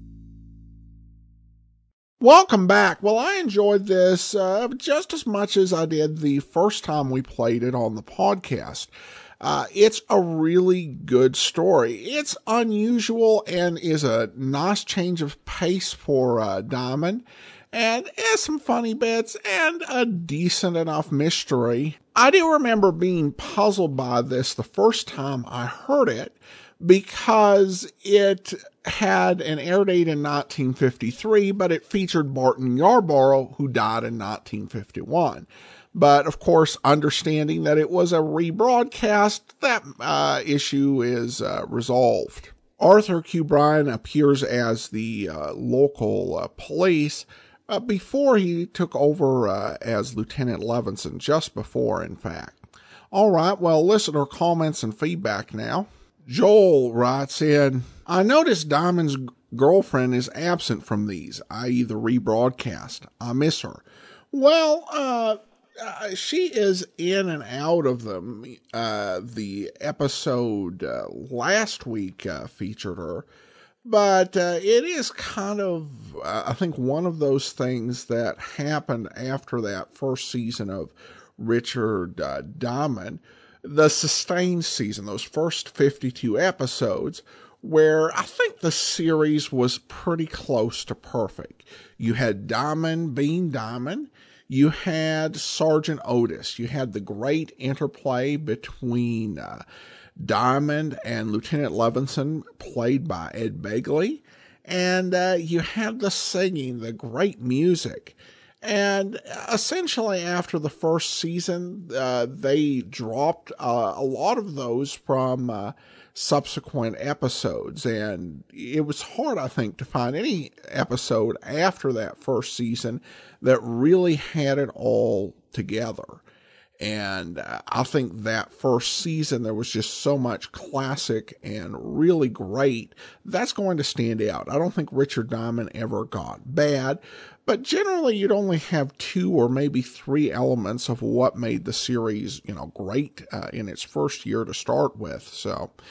Welcome back. Well, I enjoyed this uh, just as much as I did the first time we played it on the podcast. Uh, it's a really good story. It's unusual and is a nice change of pace for uh, Diamond, and has some funny bits and a decent enough mystery. I do remember being puzzled by this the first time I heard it because it had an air date in 1953, but it featured Barton Yarborough, who died in 1951. But of course, understanding that it was a rebroadcast, that uh, issue is uh, resolved. Arthur Q. Bryan appears as the uh, local uh, police uh, before he took over uh, as Lieutenant Levinson, just before, in fact. All right, well, listener comments and feedback now. Joel writes in I notice Diamond's g- girlfriend is absent from these, i.e., the rebroadcast. I miss her. Well, uh, uh, she is in and out of them. Uh, the episode uh, last week uh, featured her, but uh, it is kind of, uh, I think, one of those things that happened after that first season of Richard uh, Diamond, the sustained season, those first 52 episodes, where I think the series was pretty close to perfect. You had Diamond being Diamond. You had Sergeant Otis. You had the great interplay between uh, Diamond and Lieutenant Levinson, played by Ed Begley. And uh, you had the singing, the great music. And essentially, after the first season, uh, they dropped uh, a lot of those from uh, subsequent episodes. And it was hard, I think, to find any episode after that first season that really had it all together. And uh, I think that first season, there was just so much classic and really great. That's going to stand out. I don't think Richard Diamond ever got bad, but generally you'd only have two or maybe three elements of what made the series, you know, great uh, in its first year to start with. So